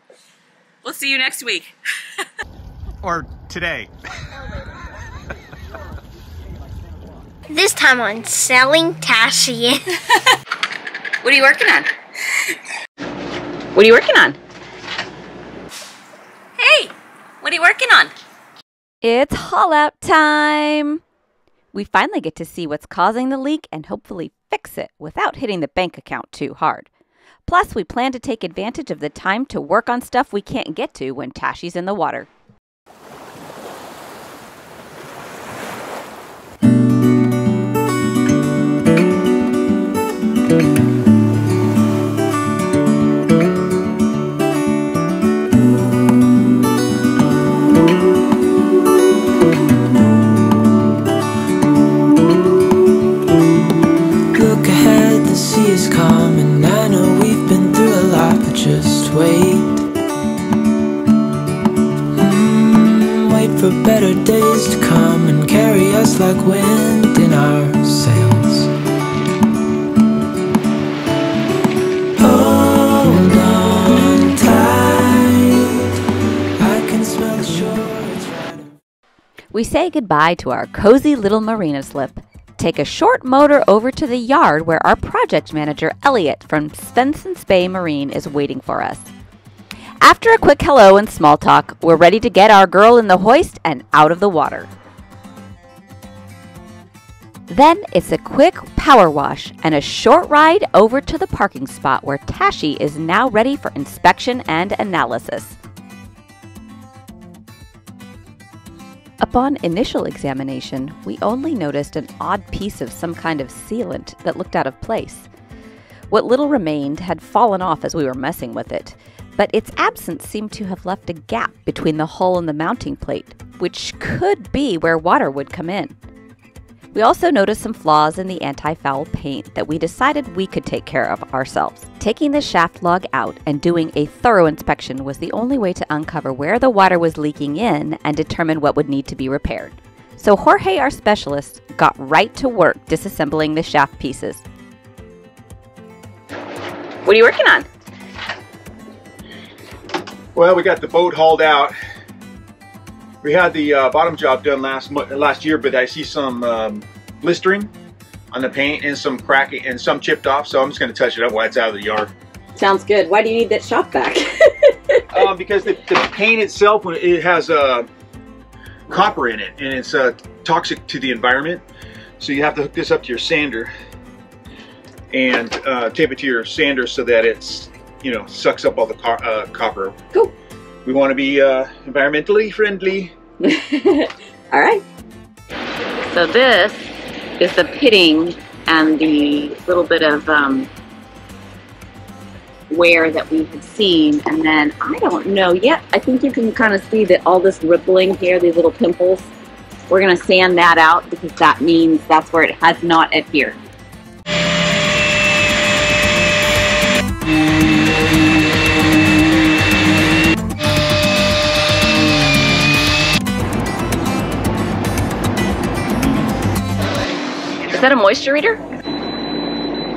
We'll see you next week. or today. this time on Sailing Tashi. what are you working on? What are you working on? Hey, what are you working on? It's haul out time. We finally get to see what's causing the leak and hopefully fix it without hitting the bank account too hard. Plus, we plan to take advantage of the time to work on stuff we can't get to when Tashi's in the water. For better days to come and carry us like wind in our sails. Hold on tight, I can smell the shore. We say goodbye to our cozy little marina slip take a short motor over to the yard where our project manager, Elliot from Svendsen's Bay Marine, is waiting for us. After a quick hello and small talk, we're ready to get our girl in the hoist and out of the water. Then it's a quick power wash and a short ride over to the parking spot where Tashi is now ready for inspection and analysis. Upon initial examination, we only noticed an odd piece of some kind of sealant that looked out of place. What little remained had fallen off as we were messing with it, but its absence seemed to have left a gap between the hull and the mounting plate, which could be where water would come in. We also noticed some flaws in the anti foul paint that we decided we could take care of ourselves. Taking the shaft log out and doing a thorough inspection was the only way to uncover where the water was leaking in and determine what would need to be repaired. So Jorge, our specialist, got right to work disassembling the shaft pieces. What are you working on? Well, we got the boat hauled out. We had the uh, bottom job done last last year, but I see some um, blistering on the paint and some cracking and some chipped off, so I'm just going to touch it up while it's out of the yard. Sounds good. Why do you need that shop vac? um, because the, the, paint itself, it has uh, copper in it, and it's uh, toxic to the environment. So you have to hook this up to your sander and uh, tape it to your sander so that it's you know, sucks up all the uh, copper. Cool. We want to be uh, environmentally friendly. all right. So this is the pitting and the little bit of um, wear that we had seen. And then I don't know yet. I think you can kind of see that all this rippling here, these little pimples, we're going to sand that out because that means that's where it has not adhered. Is that a moisture reader?